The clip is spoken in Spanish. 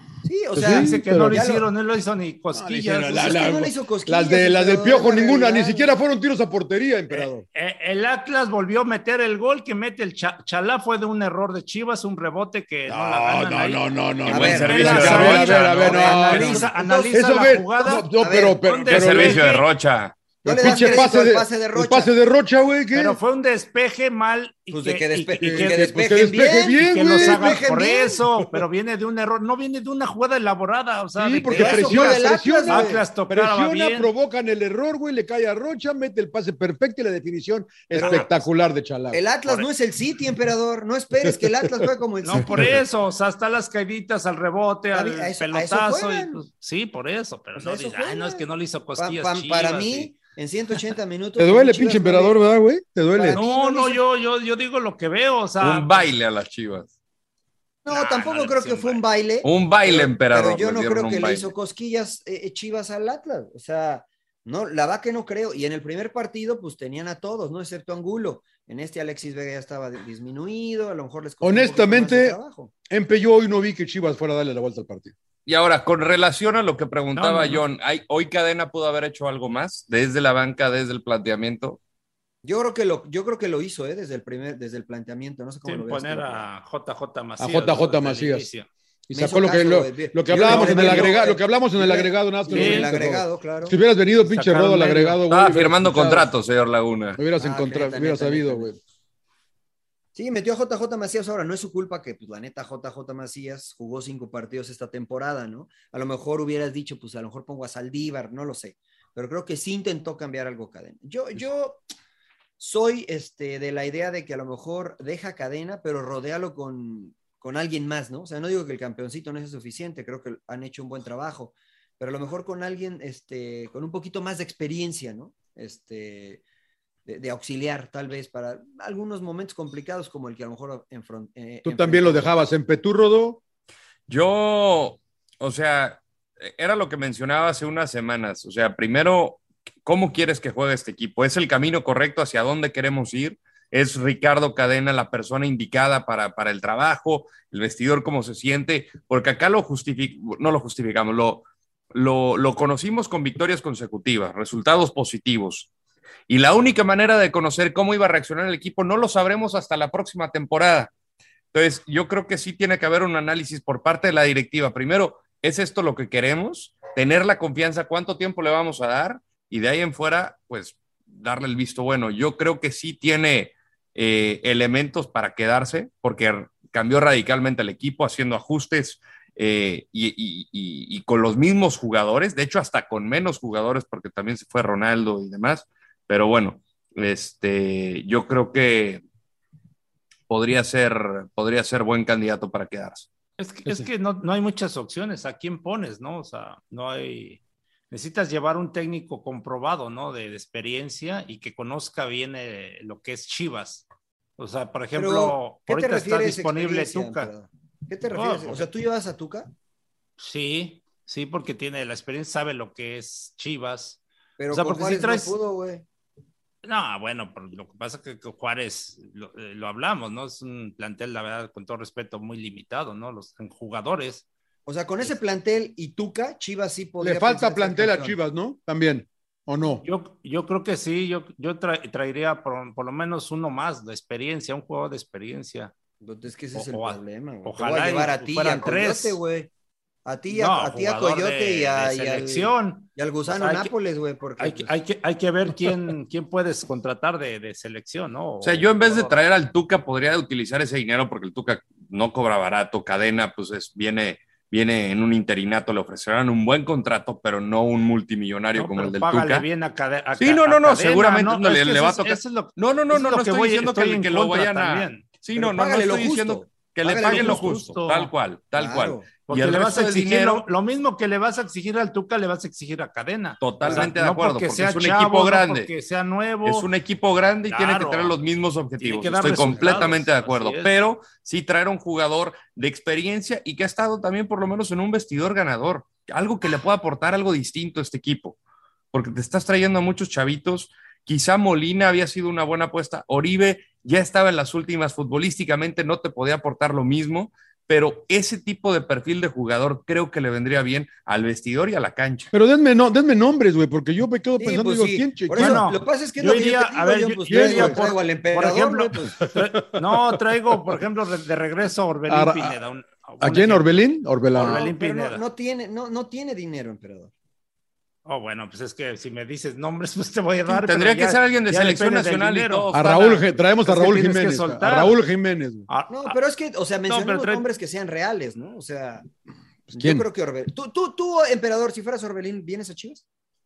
Sí, o Pues sea, sí, dice que pero- no lo ya lo- hicieron, no lo hizo ni le cosquillas. hicieron o la- sea, es que la- no le hizo cosquillas, Las, de, las del emperador, Piojo, es la ninguna, ni realidad. siquiera fueron tiros a portería, emperador. Eh, el Atlas volvió a meter el gol que mete el Cha- Chalá fue de un error de Chivas, un rebote que no, la ganan ahí. no, no. Qué A buen ver, servicio a de ver, Rocha. a ver, a ver, ¿no? no, Analiza, analiza Eso, la ve. jugada. No, no, A pero, ver, pero, ¿dónde Qué pero- servicio ve- de Rocha. No el le das pinche crédito pase al de, pase de el Rocha. pase de Rocha, güey, ¿qué? Pero fue un despeje mal y Pues que, de que despe- y- y y que- que Pues despejen bien, despeje bien, que güey. los hagan dejen por bien. eso, pero viene de un error, no viene de una jugada elaborada, o sea, Sí, de que porque eso fue presiona, del Atlas, presiona, güey. Atlas tocaba presiona, bien. provocan el error, güey, le cae a Rocha, mete el pase perfecto y la definición Pero- espectacular de Chalá. El Atlas Por- no es el City, emperador. No esperes que el Atlas juegue como el No, City. por eso, o sea, hasta las caíditas al rebote, A al ver, a eso- a eso pelotazo. y, juegan. pues, sí, por eso, pero Pues a no eso dice, ay, no, juegan. es que no le hizo Pa- costillas. pa- Chivas", para y- mí, en 180 minutos. Te duele, Chivas pinche no le- emperador, ¿verdad, güey? Te duele. Para mí No, no no, hizo- yo, yo, yo digo lo que veo, o sea, Un baile a las chivas. No, Nah, tampoco no le creo hizo que un fue un baile. Un baile, emperador. Pero yo les no dieron creo un que le baile. hizo cosquillas eh, Chivas al Atlas. O sea, no, la verdad que no creo. Y en el primer partido, pues tenían a todos, ¿no? Excepto Angulo. En este Alexis Vega ya estaba de- disminuido, a lo mejor les costó un poquito más de Honestamente, trabajo. Empe, yo hoy no vi que Chivas fuera a darle la vuelta al partido. Y ahora, con relación a lo que preguntaba No, no, no. John, ¿hay- ¿hoy Cadena pudo haber hecho algo más desde la banca, desde el planteamiento? Yo creo que lo, yo creo que lo hizo, ¿eh? Desde el primer, desde el planteamiento. No sé cómo lo sin veas, poner pero- a JJ Macías. A JJ ¿no? Desde el Macías. inicio. Y Me sacó hizo lo que, caso, lo, güey. lo que Yo hablábamos le en el metí- agregado, lo que hablamos en el Yo le- agregado, nada más que En no Sí, lo el hizo, agregado, claro. Rodo. Si hubieras venido, pinche Sacaron rodo al medio. agregado, güey. Estaba hubieras firmando escuchado. contrato, señor Laguna. Lo hubieras Ah, encontrado, neta, hubieras neta, sabido, neta, güey. Sí, metió a JJ Macías ahora. No es su culpa que, pues, la neta, JJ Macías jugó cinco partidos esta temporada, ¿no? A lo mejor hubieras dicho, pues, a lo mejor pongo a Saldívar, no lo sé. Pero creo que sí intentó cambiar algo cadena. Yo, yo soy este, de la idea de que a lo mejor deja cadena, pero rodéalo con, con alguien más, ¿no? O sea, no digo que el campeoncito no sea suficiente, creo que han hecho un buen trabajo, pero a lo mejor con alguien, este, con un poquito más de experiencia, ¿no? Este, de, de auxiliar, tal vez, para algunos momentos complicados como el que a lo mejor enfront, eh, Tú también lo enfrentó. dejabas en Petúrrodo. Yo, o sea, era lo que mencionaba hace unas semanas. O sea, primero, ¿cómo quieres que juegue este equipo? ¿Es el camino correcto hacia dónde queremos ir? ¿Es Ricardo Cadena la persona indicada para, para el trabajo? ¿El vestidor cómo se siente? Porque acá lo justificamos, no lo justificamos, lo, lo, lo conocimos con victorias consecutivas, resultados positivos. Y la única manera de conocer cómo iba a reaccionar el equipo no lo sabremos hasta la próxima temporada. Entonces, yo creo que sí tiene que haber un análisis por parte de la directiva. Primero, ¿es esto lo que queremos? Tener la confianza, ¿cuánto tiempo le vamos a dar? Y de ahí en fuera, pues darle el visto bueno. Yo creo que sí tiene eh, elementos para quedarse, porque r- cambió radicalmente el equipo, haciendo ajustes, eh, y, y- y- y con los mismos jugadores, de hecho hasta con menos jugadores porque también se fue Ronaldo y demás, pero bueno, este, yo creo que podría ser, podría ser buen candidato para quedarse. Es que, es que no, no hay muchas opciones. ¿A quién pones, no? O sea, no hay. Necesitas llevar un técnico comprobado, ¿no? De, de experiencia y que conozca bien eh, lo que es Chivas. O sea, por ejemplo, ¿qué te ahorita está refieres disponible experiencia, Tuca. Alfredo? ¿Qué te refieres? No, o sea, ¿tú llevas a Tuca? Sí, sí, porque tiene la experiencia, sabe lo que es Chivas. Pero o sea, con porque si Juárez traes. no pudo, güey. No, bueno, por lo que pasa es que que Juárez, lo, eh, lo hablamos, ¿no? Es un plantel, la verdad, con todo respeto, muy limitado, ¿no? Los en jugadores. O sea, con ese plantel y Tuca, Chivas sí podría. Le falta pensar ser plantel a campeón. Chivas, ¿no? También, ¿o no? Yo, yo creo que sí, yo, yo tra- traería por, por lo menos uno más de experiencia, un jugador de experiencia. Es que ese es el O- o- problema, güey. Te voy Ojalá a y llevar a ti y a fueran Coyote, tres. güey. A ti, y a, No, a ti, a jugador Coyote de- y, a, de y al- selección. Y al gusano O sea, hay que- Nápoles, güey, porque pues, Hay que, hay que, hay que ver quién, quién puedes contratar de, de selección, Oh, ¿no? O sea, yo en vez de traer al Tuca podría utilizar ese dinero porque el Tuca no cobra barato, cadena, pues es, viene, viene en un interinato, le ofrecerán un buen contrato, pero no un multimillonario como Pero el del págale Tuca. bien a cada. Sí, no, no, no, seguramente no le- le va a tocar. no, no, no, no estoy diciendo que- que lo vayan a- Sí, no, no, no estoy diciendo que le paguen lo justo, tal cual, tal Claro. cual. Y Porque el le vas resto a del exigir dinero- lo, lo mismo que le vas a exigir al Tuca, le vas a exigir a Cadena. Totalmente O sea, de no acuerdo, porque porque, sea es un chavo, equipo no grande. porque sea nuevo. Es un equipo grande y tiene Claro. que tener los mismos objetivos. que Estoy dar resultados, completamente de acuerdo. así es. Pero sí traer un jugador de experiencia y que ha estado también por lo menos en un vestidor ganador. Algo que le pueda aportar algo distinto a este equipo. Porque te estás trayendo a muchos chavitos. Quizá Molina había sido una buena apuesta. Oribe ya estaba en las últimas futbolísticamente, no te podía aportar lo mismo. Pero ese tipo de perfil de jugador creo que le vendría bien al vestidor y a la cancha. Pero denme, no, denme nombres, güey, porque yo me quedo pensando, digo, ¿quién che- pues Por eso, quién- lo que pasa es que es yo lo que yo iría, te digo, a ver, John, yo- pues, yo traigo- iría por- traigo al por emperador, ejemplo, güey, pues, No, traigo, por ejemplo, re- de regreso a Orbelín Ahora, Pineda. un- un ¿A quién? ejemplo. ¿Orbelín? Orbelán. Orbelín Pero no, Pineda. no tiene, no, no tiene dinero, emperador. Oh, bueno, pues es que si me dices nombres, pues te voy a dar. Tendría pero que ser alguien de ya selección depende del nacional y dinero. todo. A Raúl, Ge- traemos a pues Es que Raúl tienes que Jiménez. A soltar. Raúl Jiménez. güey. Ah, No, pero es que, o sea, mencionamos pero trae- nombres que sean reales, ¿no? O sea, pues, yo ¿quién? creo que Orbelín. Tú, tú, tú, emperador, si fueras Orbelín, ¿vienes a Chivas?